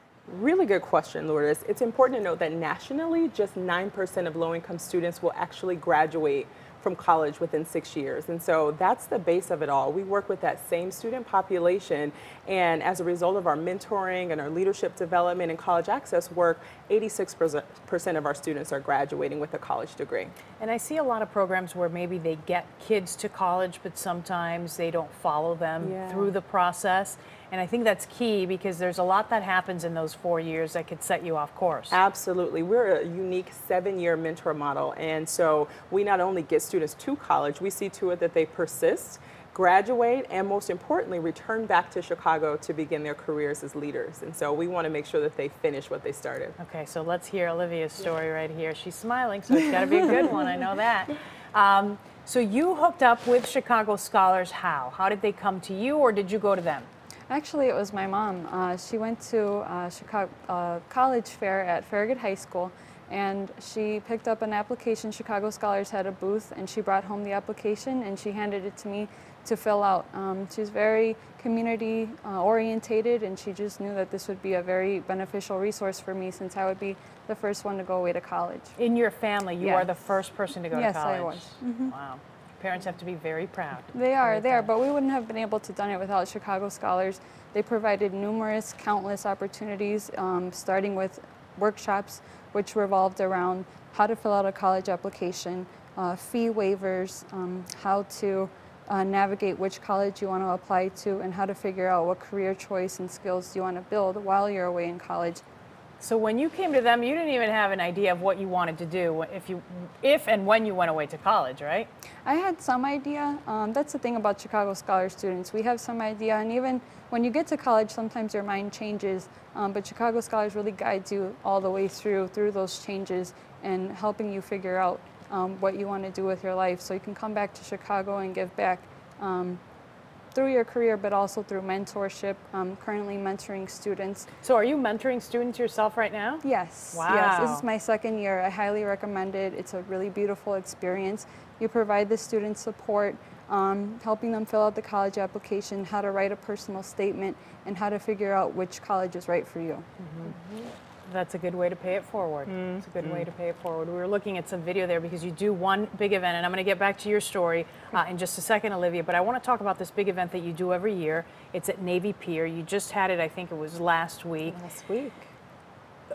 Really good question, Lourdes. It's important to note that nationally, just 9% of low-income students will actually graduate from college within six years. And so that's the base of it all. We work with that same student population and as a result of our mentoring and our leadership development and college access work, 86% of our students are graduating with a college degree. And I see a lot of programs where maybe they get kids to college, but sometimes they don't follow them yeah. through the process. And I think that's key because there's a lot that happens in those four years that could set you off course. Absolutely. We're a unique seven-year mentor model. And so we not only get students to college, we see to it that they persist graduate, and most importantly, return back to Chicago to begin their careers as leaders. And so we want to make sure that they finish what they started. Okay, so let's hear Olivia's story right here. She's smiling, so it's got to be a good one. I know that. Um, so you hooked up with Chicago Scholars how? How did they come to you, or did you go to them? Actually, it was my mom. Uh, she went to uh, Chicago uh, college fair at Farragut High School, and she picked up an application. Chicago Scholars had a booth, and she brought home the application, and she handed it to me to fill out. Um, she's very community uh, orientated, and she just knew that this would be a very beneficial resource for me since I would be the first one to go away to college. In your family, you yes. are the first person to go yes, to college. Yes, I was. Mm -hmm. Wow. Parents have to be very proud. They are, they proud. are, but we wouldn't have been able to done it without Chicago Scholars. They provided numerous, countless opportunities, um, starting with workshops which revolved around how to fill out a college application, uh, fee waivers, um, how to uh, navigate which college you want to apply to, and how to figure out what career choice and skills you want to build while you're away in college. So when you came to them, you didn't even have an idea of what you wanted to do if you, if and when you went away to college, right? I had some idea. Um, that's the thing about Chicago Scholar students. We have some idea, and even when you get to college, sometimes your mind changes. Um, but Chicago Scholars really guides you all the way through through those changes and helping you figure out um, what you want to do with your life, so you can come back to Chicago and give back um, through your career, but also through mentorship. I'm currently mentoring students. So are you mentoring students yourself right now? Yes. Wow. Yes, this is my second year. I highly recommend it. It's a really beautiful experience. You provide the students support, um, helping them fill out the college application, how to write a personal statement, and how to figure out which college is right for you. Mm -hmm. That's a good way to pay it forward. Mm. It's a good mm. way to pay it forward. We were looking at some video there because you do one big event, and I'm going to get back to your story uh, in just a second, Olivia. But I want to talk about this big event that you do every year. It's at Navy Pier. You just had it, I think it was last week. Last week